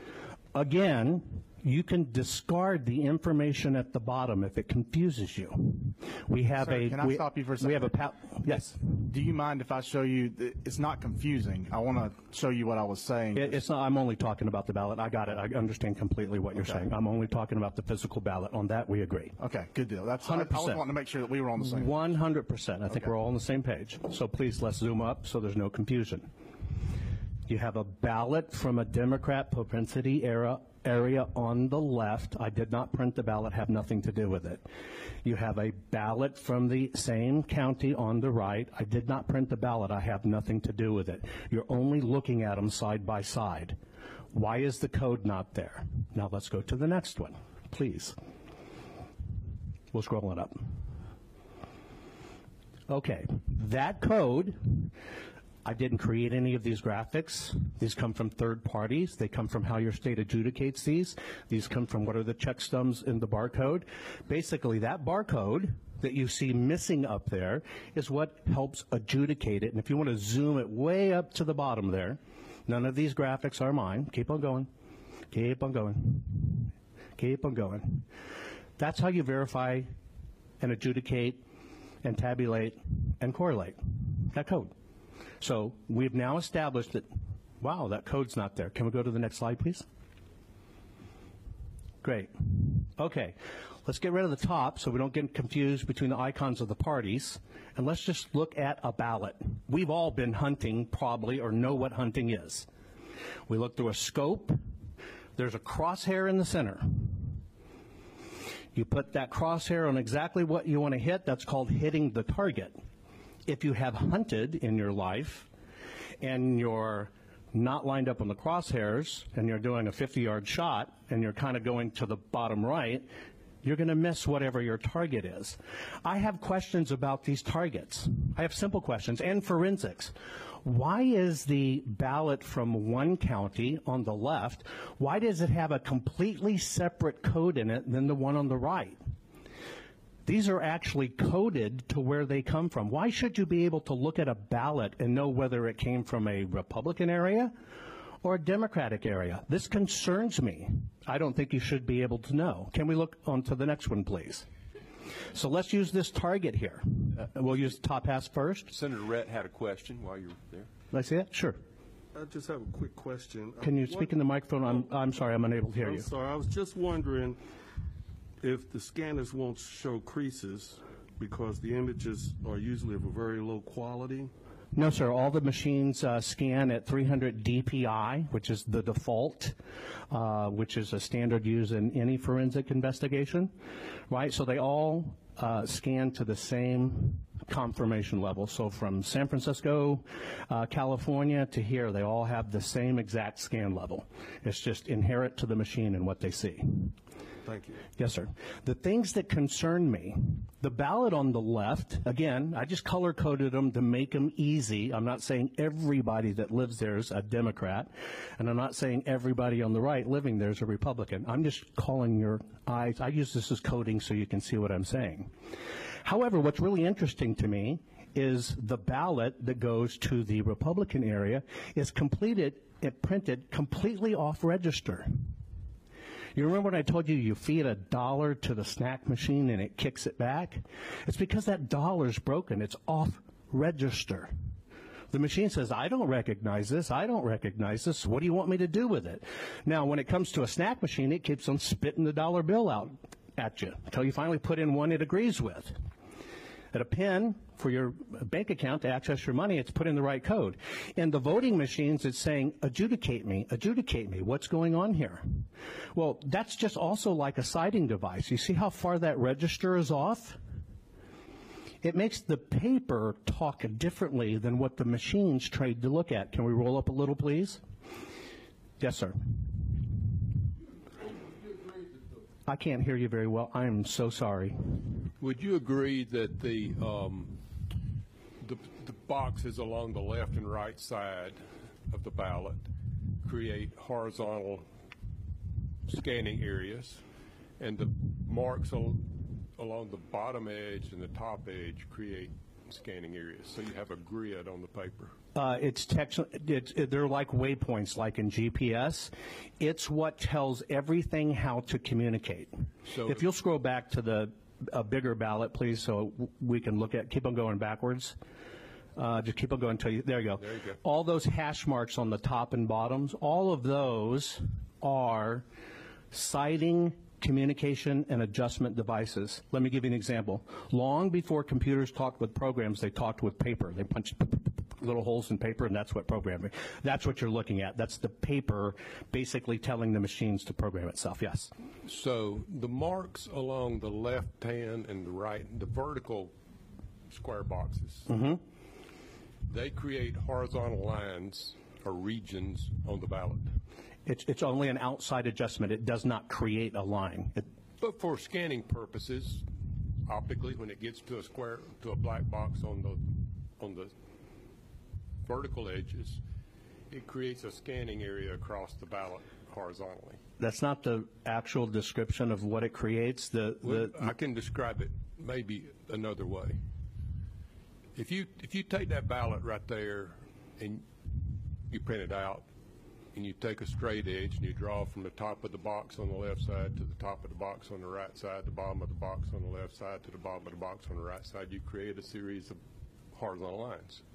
Again, you can discard the information at the bottom if it confuses you. We have Sir, a. can I we, stop you for a second? We have a. Pa- yes. Do you mind if I show you? It's not confusing. I want to show you what I was saying. It, it's not, I'm only talking about the ballot. I got it. I understand completely what you're Okay. saying. I'm only talking about the physical ballot. On that, we agree. okay, good deal. That's I, I was 100%. wanting to make sure that we were on the same. 100%. I think Okay. we're all on the same page. So please, let's zoom up so there's no confusion. You have a ballot from a Democrat propensity era, area on the left. I did not print the ballot, have nothing to do with it. You have a ballot from the same county on the right. I did not print the ballot, I have nothing to do with it. You're only looking at them side by side. Why is the code not there? Now let's go to the next one, please. We'll scroll it up. Okay, that code, I didn't create any of these graphics. These come from third parties. They come from how your state adjudicates these. These come from what are the check stubs in the barcode. Basically, that barcode that you see missing up there is what helps adjudicate it. And if you want to zoom it way up to the bottom there, none of these graphics are mine. Keep on going. Keep on going. Keep on going. That's how you verify and adjudicate and tabulate and correlate that code. So we've now established that, wow, that code's not there. Can we go to the next slide, please? Great. Okay, let's get rid of the top so we don't get confused between the icons of the parties, and let's just look at a ballot. We've all been hunting, probably, or know what hunting is. We look through a scope. There's a crosshair in the center. You put that crosshair on exactly what you want to hit. That's called hitting the target. If you have hunted in your life and you're not lined up on the crosshairs and you're doing a 50 yard shot and you're kind of going to the bottom right, you're going to miss whatever your target is. I have questions about these targets. I have simple questions and forensics. Why is the ballot from one county on the left, why does it have a completely separate code in it than the one on the right? These are actually coded to where they come from. Why should you be able to look at a ballot and know whether it came from a Republican area or a Democratic area? This concerns me. I don't think you should be able to know. Can we look on to the next one, please? So let's use this target here. Uh, we'll use top pass first. Senator Rhett had a question while you were there. Can I see it? Sure. I just have a quick question. Can you Uh, speak in the microphone? I'm, I'm sorry, I'm unable to hear I'm you. sorry. I was just wondering if the scanners won't show creases because the images are usually of a very low quality. No, sir. All the machines uh, scan at 300 DPI, which is the default, uh, which is a standard used in any forensic investigation, right? So they all uh, scan to the same confirmation level. So from San Francisco, uh, California to here, they all have the same exact scan level. It's just inherent to the machine and what they see. Thank you. Yes, sir. The things that concern me, the ballot on the left, again, I just color coded them to make them easy. I'm not saying everybody that lives there is a Democrat, and I'm not saying everybody on the right living there is a Republican. I'm just calling your eyes. I use this as coding so you can see what I'm saying. However, what's really interesting to me is the ballot that goes to the Republican area is completed, it printed completely off register. You remember when I told you you feed a dollar to the snack machine and it kicks it back? It's because that dollar's broken. It's off register. The machine says, I don't recognize this. I don't recognize this. What do you want me to do with it? Now, when it comes to a snack machine, it keeps on spitting the dollar bill out at you until you finally put in one it agrees with. At a PIN for your bank account to access your money, it's put in the right code. In the voting machines, it's saying, adjudicate me, adjudicate me. What's going on here? Well, that's just also like a sighting device. You see how far that register is off? It makes the paper talk differently than what the machines trade to look at. Can we roll up a little, please? Yes, sir. I can't hear you very well. I am so sorry. Would you agree that the, um, boxes along the left and right side of the ballot create horizontal scanning areas, and the marks al- along the bottom edge and the top edge create scanning areas? So you have a grid on the paper. Uh, it's text. It's, it, they're like waypoints, like in GPS. It's what tells everything how to communicate. So if you'll scroll back to the a bigger ballot, please, so we can look at. Keep on going backwards. Uh, just keep on going until you. There you go. There you go. All those hash marks on the top and bottoms. All of those are sighting communication and adjustment devices. Let me give you an example. Long before computers talked with programs, they talked with paper. They punched little holes in paper, and that's what programming. That's what you're looking at. That's the paper basically telling the machines to program itself. Yes. So the marks along the left hand and the right, the vertical square boxes, Mm-hmm. They create horizontal lines or regions on the ballot. It's, it's only an outside adjustment. It does not create a line. It, But for scanning purposes, optically, when it gets to a square, to a black box on the, on the vertical edges, it creates a scanning area across the ballot horizontally. That's not the actual description of what it creates. The, Well, the I can describe it maybe another way. If you, if you take that ballot right there and you print it out, and you take a straight edge and you draw from the top of the box on the left side to the top of the box on the right side, the bottom of the box on the left side to the bottom of the box on the right side, you create a series of horizontal lines.